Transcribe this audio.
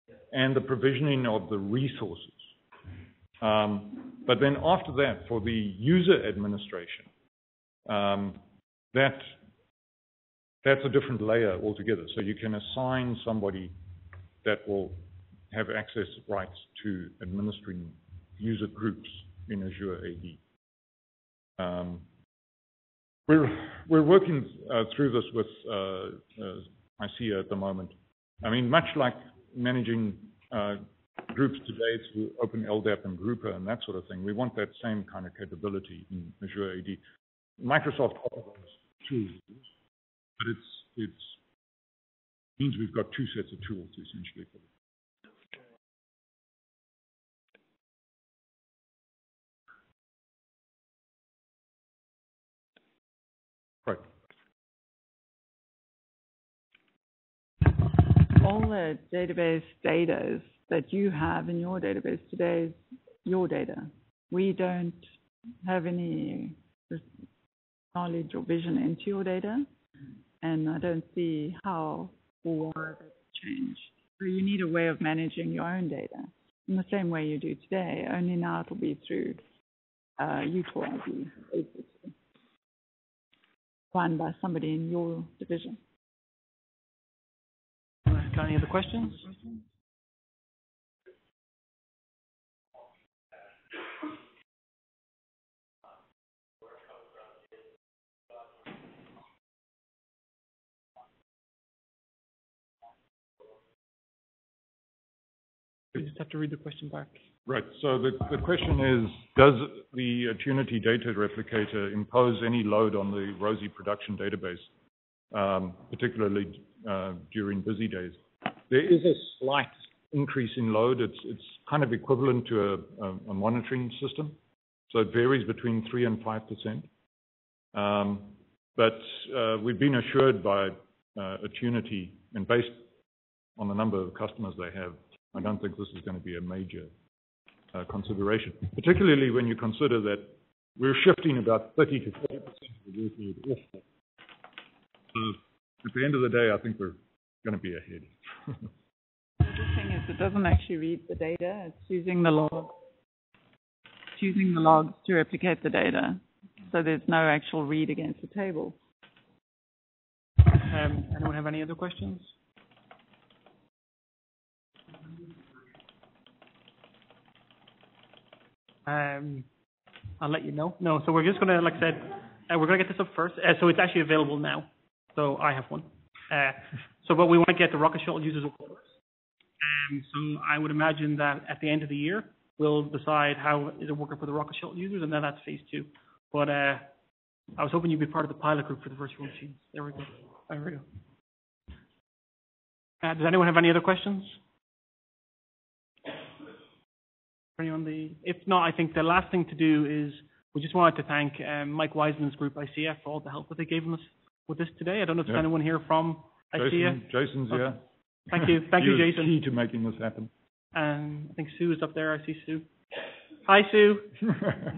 and the provisioning of the resources. Um, but then after that, for the user administration, um, that that's a different layer altogether. So you can assign somebody that will have access rights to administering user groups in Azure AD. Um, we're we're working uh, through this with uh, uh, ISEA at the moment. I mean, much like managing uh, groups today through Open LDAP and Grouper and that sort of thing, we want that same kind of capability in Azure AD. Microsoft offers tools, but it's it's means we've got two sets of tools essentially for Right. All the database data that you have in your database today is your data. We don't have any knowledge or vision into your data, and I don't see how or why that's changed. So you need a way of managing your own data in the same way you do today, only now it'll be through uh, UTORid, basically, run by somebody in your division. Got any other questions? You just have to read the question back. Right. So the, the question is, does the Attunity data replicator impose any load on the ROSI production database, um, particularly uh, during busy days? There is a slight increase in load. It's, kind of equivalent to a, monitoring system. So it varies between 3 and 5%. Um, but uh, we've been assured by uh, Attunity, and based on the number of customers they have, I don't think this is going to be a major uh, consideration, particularly when you consider that we're shifting about 30 to 40% of the workload off. So at the end of the day, I think we're going to be ahead. The thing is it doesn't actually read the data, it's using the log. It's using the logs to replicate the data. So there's no actual read against the table. Um, anyone have any other questions? Um, I'll let you know. No, so we're just gonna, like I said, uh, we're gonna get this up first. Uh, so it's actually available now. So I have one. Uh, so, but we want to get the Rocket Shuttle users up first. Um, so I would imagine that at the end of the year, we'll decide how is it working for the Rocket Shuttle users, and then that's phase two. But uh, I was hoping you'd be part of the pilot group for the virtual machines. There we go. There we go. Uh, does anyone have any other questions? Anyone the, if not, I think the last thing to do is we just wanted to thank um, Mike Wiseman's group ICF for all the help that they gave us with this today. I don't know if there's anyone here from ICF. Jason, Jason's Okay. here. Thank you, thank He you, Jason. Key to making this happen. And I think Sue is up there. I see Sue. Hi, Sue.